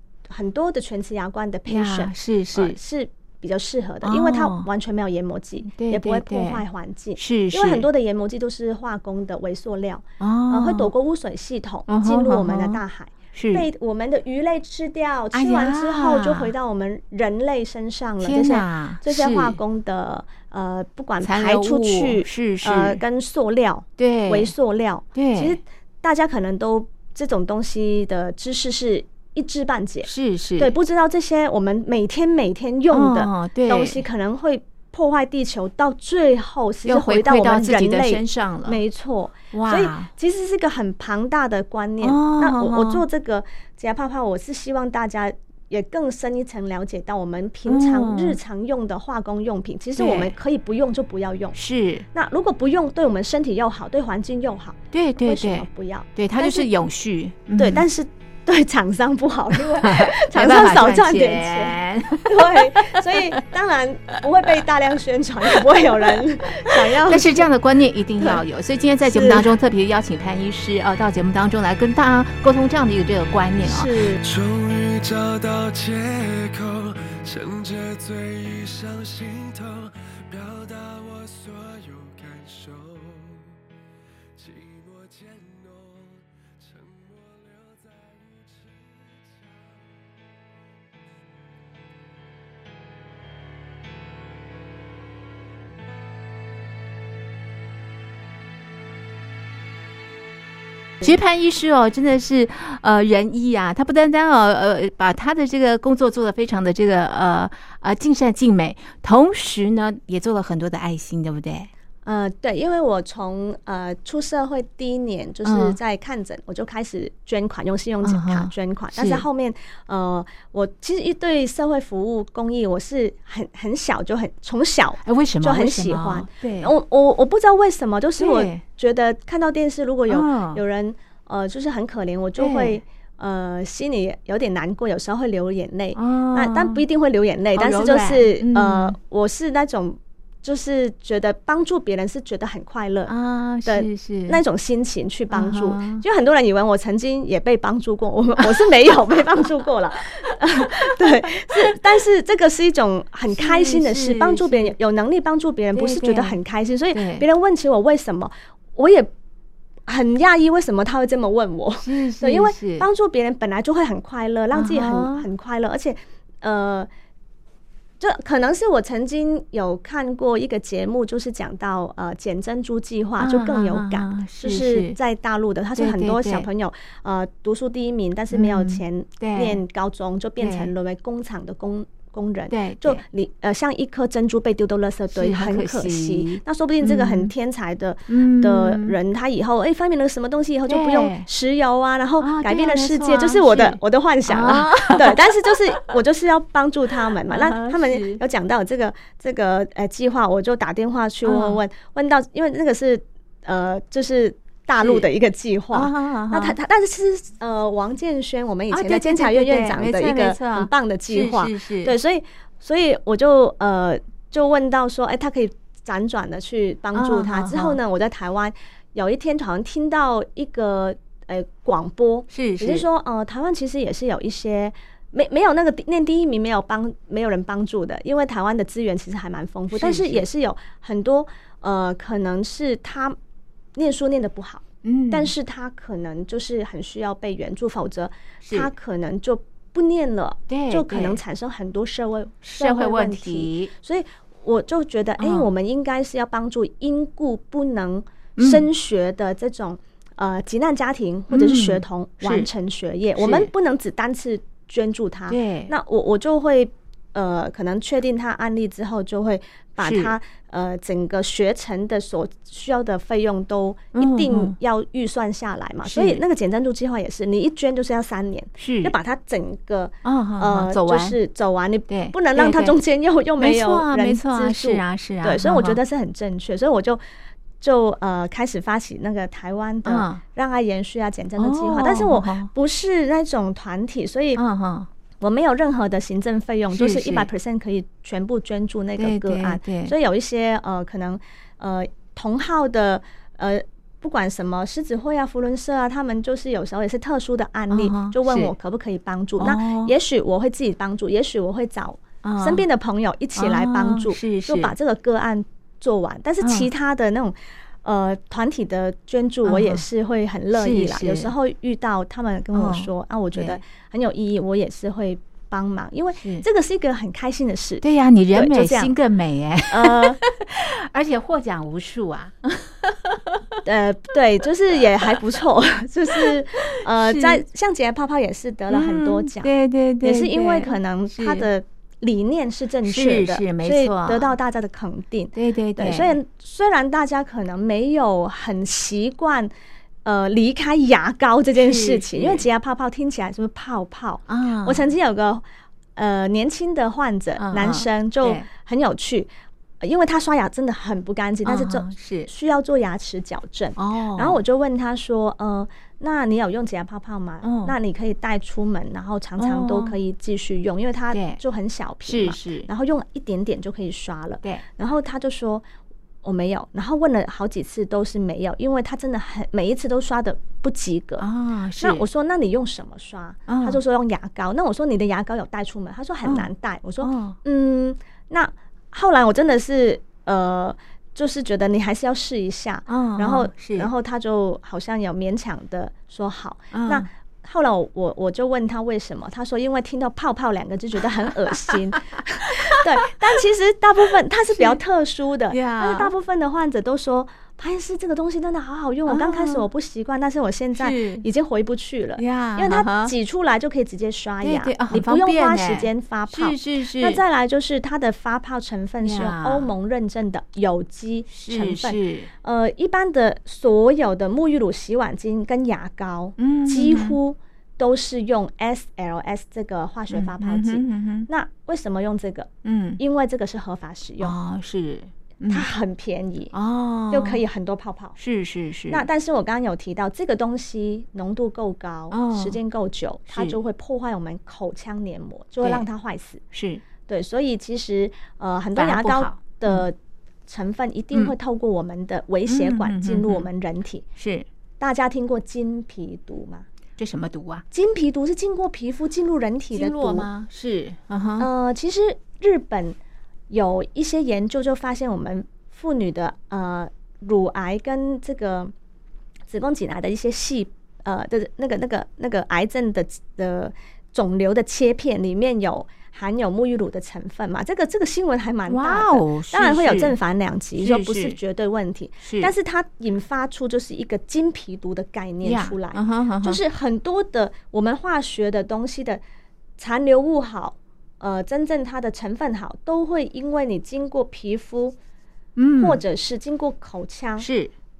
很多的全瓷牙冠的呀 patient 是呃是是比较适合的，哦因为它完全没有研磨剂，对也不会对破对坏环境。是，因为很是多的研磨剂都是化工的微塑料，呃，哦，会躲过污水系统嗯，哼进入我们的嗯哼大海，是被我们的鱼类吃掉，哎吃完之后就呀回到我们人类身上了。这哎天些哪这些化是工的呃，不管残排留出物去是是呃，跟塑料、对微塑料，对，其实大家可能都这种东西的知识是一知半解，是是对，不知道这些我们每天每天用的哦对东西可能会破坏地球，到最后是又回回到我到们自己人的类身上了，没错，哇所以其实是个很庞大的观念。哦那我我哦做这个解压泡泡，我是希望大家也更深一层了解到，我们平嗯常日常用的化工用品，其实对我们可以不用就不要用。是那如果不用，对我们身体又好，对环境又好，对对为什么对不要？对，它就但是是永续，对，嗯但是对厂商不好，因 为没办厂商法少赚点钱。钱， 对，所以当然不会被大量宣传，也不会 有人想要。但是这样的观念一定要有，所以今天在节目当中特别邀请潘医师啊到节目当中来跟大家沟通这样的一个这个观念啊。是。终于找到借口，趁着醉意上心头，表达我所有感受。寂寞渐浓，沉默留在无知角落。其实潘医师哦，真的是呃仁医啊，他不单单哦呃把他的这个工作做得非常的这个呃呃尽善尽美，同时呢也做了很多的爱心，对不对？呃，对，因为我从呃出社会第一年就嗯是在看诊，我就开始捐款，用信用卡嗯哼捐款。是但是后面呃，我其实一对社会服务公益，我是很很小就很从小，哎，为什么就很为什么喜欢对，我我我不知道为什么，就是我对觉得看到电视如果有、哎嗯哎有人呃就是很可怜，我就对会呃心里有点难过，有时候会流眼泪。哦那但不一定会流眼泪，好但柔是就是、软呃嗯，我是那种就是觉得帮助别人是觉得很快乐啊，的是是那种心情去帮助啊哈。就很多人以为我曾经也被帮助过， 我我是没有被帮助过了。 对，是，但是这个是一种很开心的是事，是帮助别人，有能力帮助别人，对不是觉对得很开心。所以对别人问起我为什么，我也很讶异，为什么他会这么问我。是是对，因为嗯是帮助别人本来就会很快乐，让自己很、啊哈很快乐，而且，呃，这可能是我曾经有看过一个节目，就是讲到呃捡珍珠计划，就更有感，啊啊啊啊是就是是在大陆的，他是对很对多对小朋友呃读书第一名，但是没有嗯钱对念高中，就变对成沦为工厂的工工人，对就对你呃像一颗珍珠被丢到垃圾堆，是很很可可惜那说不定这个嗯很天才的、嗯的人，他以后哎、发明了个什么东西以后就不用对石油啊，然后啊改对变啊了没世错界，啊就是我的是我的幻想啊啊。对，但是就是我就是要帮助他们嘛。啊那他是们有讲到这个这个呃计划，我就打电话去问嗯问问，问到因为那个是呃就是大陆是的一个计划。啊那他他，但是是呃，王建轩，我们以啊前对的对监察对院对院长没的错一没个错很棒的计划，是是是对，所以所以我就呃就问到说，哎，他可以辗转的去帮助他。啊之后呢，我在台湾有一天好像听到一个呃广播，是也是说呃台湾其实也是有一些。没没有那个念第一名没有帮没有人帮助的，因为台湾的资源其实还蛮丰富，是但是是也是有很多呃可能是他念书念得不好，嗯，但是他可能就是很需要被援助，否则是他可能就不念了，对就可对能产生很多社会社会会问题。题所以我就觉得，哎、嗯我们应该是要帮助因故不能嗯升学的这种、呃急难家庭或者是学童嗯是完成学业，是我们不能只单次捐助他。啊对那我我就会呃，可能确定他案例之后，就会把是它呃整个学程的所需要的费用都嗯一定嗯要预算下来嘛。是所以那个简赞助计划也是，你一捐就是要三年，是要把它整个啊好好呃走就完是走完，你对不能对让它对中间又又没有错啊，人没错啊，资是助啊，是啊，对，所以我觉哈得是很正确，所以我就就呃开始发起那个台湾的嗯让爱延续啊简政的计划，哦但是我好好不是那种团体，所以哈嗯哈，我没有任何的行政费用，就是是是一百 percent 可以全部捐助那对个个案，对对所以有一些呃可能呃同号的呃。不管什么狮子会啊、福伦社啊，他们就是有时候也是特殊的案例嗯哼就问是我可不可以帮助。哦那也许我会自己帮助，也许我会找嗯身边的朋友一起来帮助，哦是就把是这个个案做完。但是嗯其他的那种、呃团体的捐助，我也是会很乐意嗯啦。是是嗯有时候遇到他们跟我说、啊，我觉得对很有意义，我也是会帮忙，因为是这个是一个很开心的事。对呀、你人对就美这样心更美 哎，呃而且获奖无数啊，呃，对，就是也还不错， 就是呃，是在像杰泡泡也是得了很多嗯奖，对对对，也是因为对可能是他的理念是正确的，是是没所以错得到大家的肯定。对对对，虽然虽然大家可能没有很习惯，呃，离开牙膏这件事是情，是因为挤牙泡泡听起来就是泡泡。啊，我曾经有个呃年轻的患者，嗯嗯男生就对很有趣，呃因为他刷牙真的很不干净，但是啊这是需要做牙齿矫正。哦，然后我就问他说：“呃，那你有用挤牙泡泡吗？嗯那你可以带出门，然后常常哦都可以继续用，因为它对就很小瓶是嘛，是，然后用一点点就可以刷了。对然后他就说我没有，然后问了好几次都是没有，因为他真的很每一次都刷的不及格。啊，是那我说，那你用什么刷？嗯他就说用牙膏。那我说你的牙膏有带出门？他说很难带。我说哦嗯，那后来我真的是呃，就是觉得你还是要试一下。哦然后哦是，然后他就好像有勉强的说好。嗯那后来我我我就问他为什么，他说因为听到“泡泡”两个字觉得很恶心。 对，但其实大部分它是比较特殊的，呀但是大部分的患者都说。潘医师，这个东西真的好好用。我刚开始我不习惯，但是我现在啊是已经回不去了，呀因为哈哈它挤出来就可以直接刷对牙对啊，很你方不用便花呢时间发泡。是是是，那再来就是它的发泡成分是用呀欧盟认证的有机是成分，是呃，一般的所有的沐浴乳、洗碗巾跟牙膏，嗯几嗯哼乎都是用 SLS 这个化学发泡剂。嗯哼嗯哼那为什么用这个？嗯因为这个是合法使用，哦是，它嗯很便宜，哦啊又可以很多泡泡。是是是，那但是我刚刚有提到，这个东西浓度够高，哦时间够久，它是就会破坏我们口腔黏膜，就会对让它坏死。是对，所以其实呃，很多反而牙不膏好的成分一定嗯会透过我们的微血嗯嗯管进嗯入我嗯们人体。是，大家听过金皮毒吗？这什么毒啊？金皮毒是经过皮肤进入人体的经络毒？吗？是，嗯哼，呃，其实日本有一些研究就发现，我们妇女的呃乳癌跟这个子宫颈癌的一些细呃的那个那个那个癌症的的肿瘤的切片里面有含有沐浴乳的成分嘛？这个这个新闻还蛮大哇的。哦，当然会有正法，反两极，是说不是是绝对问题，是但是它引发出就是一个金皮毒的概念呀出来。嗯哼嗯就哼是很多的我们化学的东西的残留物好，呃，真正它的成分好，都会因为你经过皮肤、嗯或者是经过口腔，是